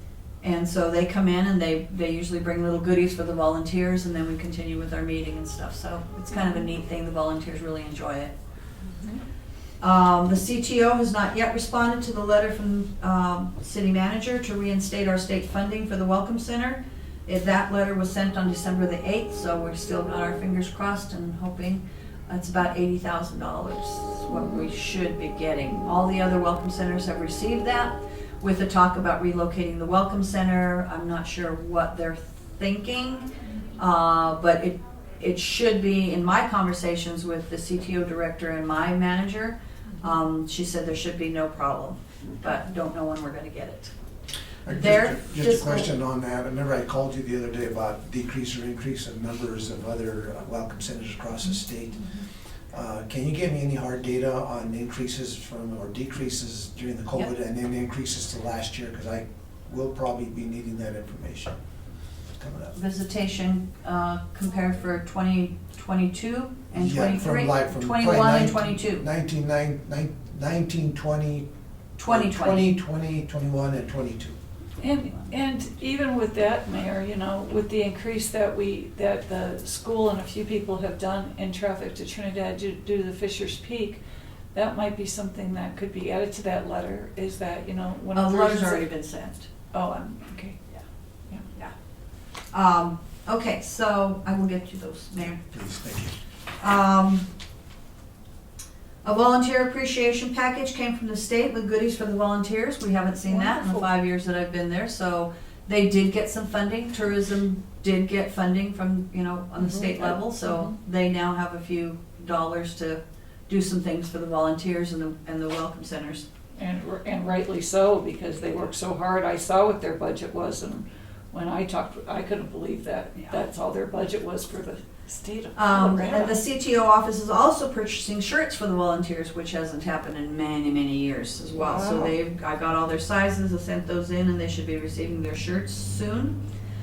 and so they come in and they, they usually bring little goodies for the volunteers and then we continue with our meeting and stuff. So it's kind of a neat thing. The volunteers really enjoy it. Um, the CTO has not yet responded to the letter from, um, city manager to reinstate our state funding for the Welcome Center. If that letter was sent on December the eighth, so we've still got our fingers crossed and hoping. It's about eighty thousand dollars, what we should be getting. All the other Welcome Centers have received that with the talk about relocating the Welcome Center. I'm not sure what they're thinking, uh, but it, it should be, in my conversations with the CTO director and my manager, um, she said there should be no problem, but don't know when we're gonna get it. Uh, just- There, Just just- a question on that. I Remember I called you the other day about decrease or increase of numbers of other uh, welcome centers across the state. Uh, Can you give me any hard data on increases from, or decreases during the COVID and then increases to last year? Because I will probably be needing that information coming up. Visitation, uh, compared for twenty twenty-two and Yeah, from twenty-three, like from twenty-one and probably twenty-two, 19, nine- nine- 19, 20. twenty 20, twenty. 20, 21, and 22. And, and even with that, Mayor, you know, with the increase that we, that the school and a few people have done in traffic to Trinidad due due to the Fisher's Peak, that might be something that could be added to that letter, is that, you know, when. Uh, a the letter's person- already been sent. Oh, I'm, okay. Um, okay, so I will get you those, Mayor. Please, thank you. Um, a volunteer appreciation package came from the state with goodies for the volunteers. We haven't seen that in the Wonderful. five years that I've been there, so they did get some funding. Tourism did get funding from, you know, on the Mhm. state level, so they now have a few dollars to do some things for the volunteers and the, and the welcome centers. And, r- and rightly so, because they worked so hard. I saw what their budget was, and when I talked, I couldn't believe that. Yeah. That's all their budget was for the state of Um, and Colorado. the CTO office is also purchasing shirts for the volunteers, which hasn't happened in many, many years as well. So Wow. they've, I got all their sizes, I sent those in, and they should be receiving their shirts soon.